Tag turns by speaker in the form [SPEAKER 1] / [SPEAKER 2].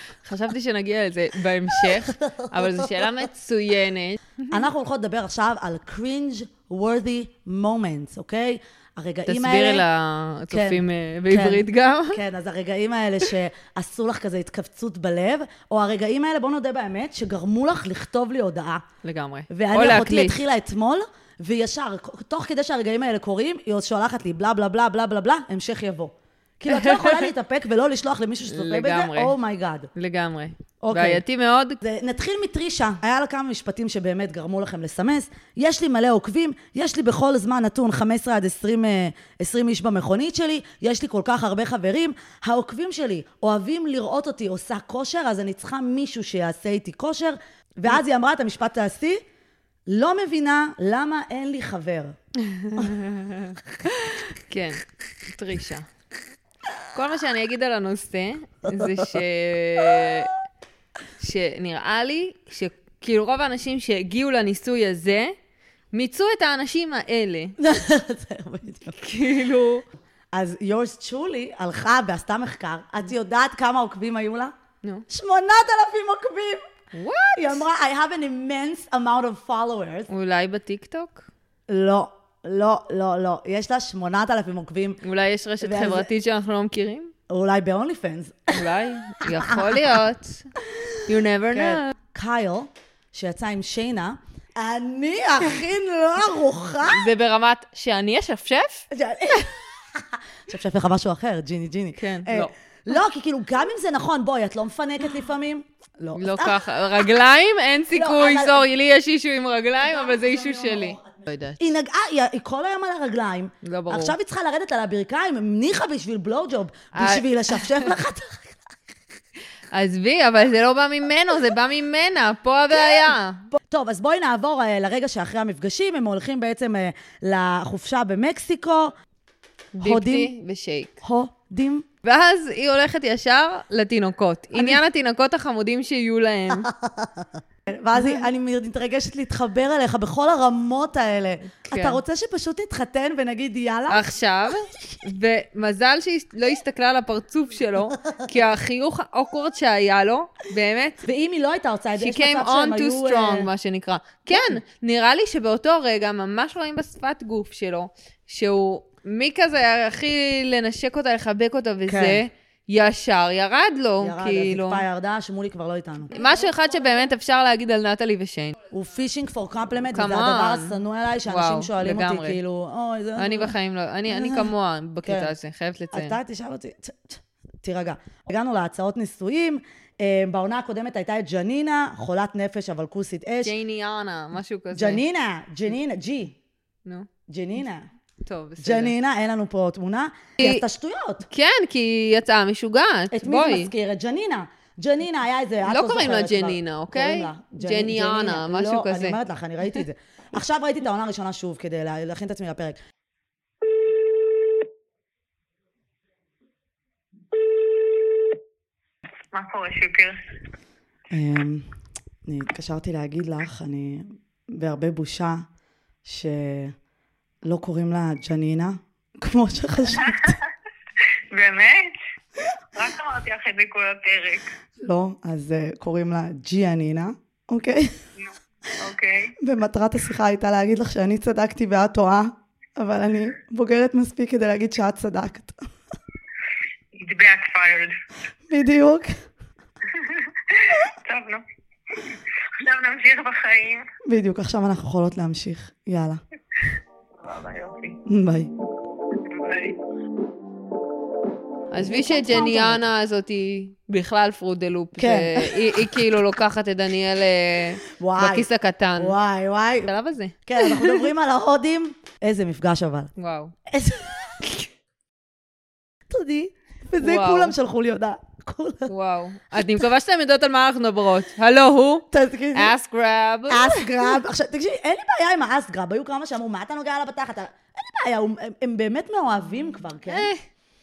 [SPEAKER 1] חשבתי שנגיע לזה בהמשך,
[SPEAKER 2] לא.
[SPEAKER 1] אבל זו שאלה מצוינת.
[SPEAKER 2] Mm-hmm. אנחנו הולכות לדבר עכשיו על cringe worthy moments, אוקיי? הרגעים האלה...
[SPEAKER 1] תסבירי לצופים
[SPEAKER 2] כן,
[SPEAKER 1] אה,
[SPEAKER 2] כן,
[SPEAKER 1] בעברית גם.
[SPEAKER 2] כן, אז הרגעים האלה שעשו לך כזה התכווצות בלב, או הרגעים האלה, בוא נודה באמת, שגרמו לך לכתוב לי הודעה.
[SPEAKER 1] לגמרי. או
[SPEAKER 2] ואני אחותי
[SPEAKER 1] להקליט.
[SPEAKER 2] התחילה אתמול, וישר, תוך כדי שהרגעים האלה קורים, היא עוד שולחת לי בלה בלה בלה בלה בלה בלה, המשך יבוא. כאילו, את לא יכולה להתאפק ולא לשלוח למישהו שצופה בזה, oh
[SPEAKER 1] לגמרי.
[SPEAKER 2] אומייגאד.
[SPEAKER 1] לגמרי.
[SPEAKER 2] אוקיי.
[SPEAKER 1] בעייתי מאוד.
[SPEAKER 2] זה- נתחיל מטרישה. היה לה כמה משפטים שבאמת גרמו לכם לסמס. יש לי מלא עוקבים, יש לי בכל זמן נתון 15 עד 20, אה, 20 איש במכונית שלי, יש לי כל כך הרבה חברים. העוקבים שלי אוהבים לראות אותי עושה כושר, אז אני צריכה מישהו שיעשה איתי כושר. ואז היא אמרה את המשפט השיא, לא מבינה למה אין לי חבר.
[SPEAKER 1] כן, טרישה. כל מה שאני אגיד על הנושא, זה ש... שנראה לי שכאילו רוב האנשים שהגיעו לניסוי הזה, מיצו את האנשים האלה.
[SPEAKER 2] זהו, בדיוק.
[SPEAKER 1] כאילו...
[SPEAKER 2] אז יורס צ'ולי הלכה ועשתה מחקר, את יודעת כמה עוקבים היו לה?
[SPEAKER 1] נו.
[SPEAKER 2] 8,000 עוקבים!
[SPEAKER 1] וואט?
[SPEAKER 2] היא אמרה, I have an immense amount of followers.
[SPEAKER 1] אולי בטיקטוק?
[SPEAKER 2] לא, לא, לא, לא. יש לה 8,000 עוקבים,
[SPEAKER 1] אולי יש רשת
[SPEAKER 2] ואז-
[SPEAKER 1] חברתית שאנחנו לא מכירים?
[SPEAKER 2] אולי ב-only fans.
[SPEAKER 1] אולי. יכול להיות. You never
[SPEAKER 2] כן.
[SPEAKER 1] know.
[SPEAKER 2] קייל, שיצא עם שיינה, אני הכי לא ערוכה.
[SPEAKER 1] זה ברמת שאני אשפשף?
[SPEAKER 2] עכשיו שפך משהו אחר, ג'יני ג'יני.
[SPEAKER 1] כן,
[SPEAKER 2] אה,
[SPEAKER 1] לא.
[SPEAKER 2] לא, כי כאילו, גם אם זה נכון, בואי, את לא מפנקת לפעמים? לא.
[SPEAKER 1] לא
[SPEAKER 2] אז-
[SPEAKER 1] ככה. רגליים? אין סיכוי,
[SPEAKER 2] אבל-
[SPEAKER 1] סורי, לי יש אישו עם רגליים, אבל זה אישו שלי. לא יודעת.
[SPEAKER 2] היא נגעה, היא, היא כל היום על הרגליים.
[SPEAKER 1] לא ברור.
[SPEAKER 2] עכשיו היא צריכה לרדת על הברכיים, ניחא בשביל בלואו ג'וב,
[SPEAKER 1] אה.
[SPEAKER 2] בשביל לשפשף לך את הרגליים.
[SPEAKER 1] עזבי, אבל זה לא בא ממנו, זה בא ממנה, פה הבעיה.
[SPEAKER 2] בוא- טוב, אז בואי נעבור אה, לרגע שאחרי המפגשים, הם הולכים בעצם אה, לחופשה במקסיקו.
[SPEAKER 1] ביפטי ושייק.
[SPEAKER 2] הודים.
[SPEAKER 1] ואז היא הולכת ישר לתינוקות. עניין התינוקות החמודים שיהיו להם.
[SPEAKER 2] ואז היא- אני מתרגשת להתחבר אליך בכל הרמות האלה.
[SPEAKER 1] כן.
[SPEAKER 2] אתה רוצה שפשוט נתחתן ונגיד יאללה?
[SPEAKER 1] עכשיו, ומזל שהיא לא הסתכלה על הפרצוף שלו, כי החיוך האוקוורד שהיה לו, באמת,
[SPEAKER 2] ואם היא לא הייתה רוצה את זה,
[SPEAKER 1] She
[SPEAKER 2] יש
[SPEAKER 1] came
[SPEAKER 2] מצב שהם
[SPEAKER 1] on
[SPEAKER 2] היו...
[SPEAKER 1] too strong,
[SPEAKER 2] אה,
[SPEAKER 1] מה שנקרא. כן, נראה לי שבאותו רגע ממש רואים בשפת גוף שלו, שהוא מכזה הכי לנשק אותה, לחבק אותה וזה,
[SPEAKER 2] כן.
[SPEAKER 1] ישר ירד לו,
[SPEAKER 2] ירד,
[SPEAKER 1] כאילו.
[SPEAKER 2] הזקפה ירדה, שמולי כבר לא איתנו.
[SPEAKER 1] משהו אחד שבאמת אפשר להגיד על נטלי ושיין.
[SPEAKER 2] הוא פישינג פור קומפלמנט, וזה
[SPEAKER 1] Come
[SPEAKER 2] הדבר
[SPEAKER 1] on.
[SPEAKER 2] השנוא עליי, שאנשים
[SPEAKER 1] וואו,
[SPEAKER 2] שואלים אותי,
[SPEAKER 1] לגמרי.
[SPEAKER 2] כאילו, אוי, זה...
[SPEAKER 1] אני בחיים לא, אני אני כמוה
[SPEAKER 2] כן.
[SPEAKER 1] בקטע הזה, חייבת לציין.
[SPEAKER 2] אתה תשאל אותי, "צ- צ- תירגע. הגענו להצעות נישואים, אה, בעונה הקודמת הייתה את ג'נינה, חולת נפש אבל כוסית אש.
[SPEAKER 1] ג'ייניאנה, משהו כזה.
[SPEAKER 2] ג'נינה, ג'נינה, ג'י,
[SPEAKER 1] נו,
[SPEAKER 2] ג'נינה.
[SPEAKER 1] טוב, בסדר.
[SPEAKER 2] ג'נינה, אין לנו פה תמונה,
[SPEAKER 1] היא-
[SPEAKER 2] היא עשתה שטויות.
[SPEAKER 1] כן, כי היא יצאה משוגעת.
[SPEAKER 2] את מי זה
[SPEAKER 1] בואי.
[SPEAKER 2] מזכיר? את ג'נינה. ג'נינה היה איזה... את
[SPEAKER 1] לא קוראים לה
[SPEAKER 2] זוכרת כבר.
[SPEAKER 1] ג'נינה, אוקיי?
[SPEAKER 2] קוראים לה ג'ני-
[SPEAKER 1] ג'ניאנה,
[SPEAKER 2] ג'נינה.
[SPEAKER 1] משהו
[SPEAKER 2] לא,
[SPEAKER 1] כזה.
[SPEAKER 2] אני אומרת לך, אני ראיתי את זה. עכשיו ראיתי את העונה הראשונה שוב כדי לה- להכין את עצמי לפרק.
[SPEAKER 3] מה קורה, שיקר?
[SPEAKER 2] אמ, אני התקשרתי להגיד לך, אני בהרבה בושה, שלא קוראים לה ג'נינה, כמו שחשבתי.
[SPEAKER 3] באמת? רק אמרתי לך את זה כל הפרק.
[SPEAKER 2] לא, אז אה, קוראים לה ג'יאנינה, אוקיי?
[SPEAKER 3] אוקיי.
[SPEAKER 2] ומטרת השיחה הייתה להגיד לך שאני צדקתי ואת טועה, אבל אני בוגרת מספיק כדי להגיד שאת צדקת.
[SPEAKER 3] It backfired.
[SPEAKER 2] בדיוק.
[SPEAKER 3] טוב, נו. עכשיו נמשיך בחיים.
[SPEAKER 2] בדיוק, עכשיו אנחנו יכולות להמשיך. יאללה,
[SPEAKER 3] סבבה, יופי.
[SPEAKER 2] ביי.
[SPEAKER 3] ביי.
[SPEAKER 1] עזבי שג'ניאנה הזאת היא בכלל פרודלופ.
[SPEAKER 2] כן.
[SPEAKER 1] זה- היא היא כאילו לוקחת את דניאל אה,
[SPEAKER 2] וואי.
[SPEAKER 1] בכיס הקטן.
[SPEAKER 2] וואי, וואי.
[SPEAKER 1] בשלב הזה.
[SPEAKER 2] כן, אנחנו מדברים על ההודים. איזה מפגש אבל.
[SPEAKER 1] וואו.
[SPEAKER 2] איזה... תודי. וזה
[SPEAKER 1] וואו.
[SPEAKER 2] כולם שלחו לי הודעה. כולם.
[SPEAKER 1] וואו. את- אני מקווה שאתן יודעות על מה אנחנו מדברות. הלו הוא?
[SPEAKER 2] תגידי.
[SPEAKER 1] אס גראב.
[SPEAKER 2] אה. אסגרב. עכשיו, תקשיבי, אין לי בעיה עם האסגרב. היו כמה שאמרו, מה אתה נוגע לה בתחת? אין לי בעיה, הוא- הם- הם באמת מאוהבים כבר, כן?
[SPEAKER 1] אה,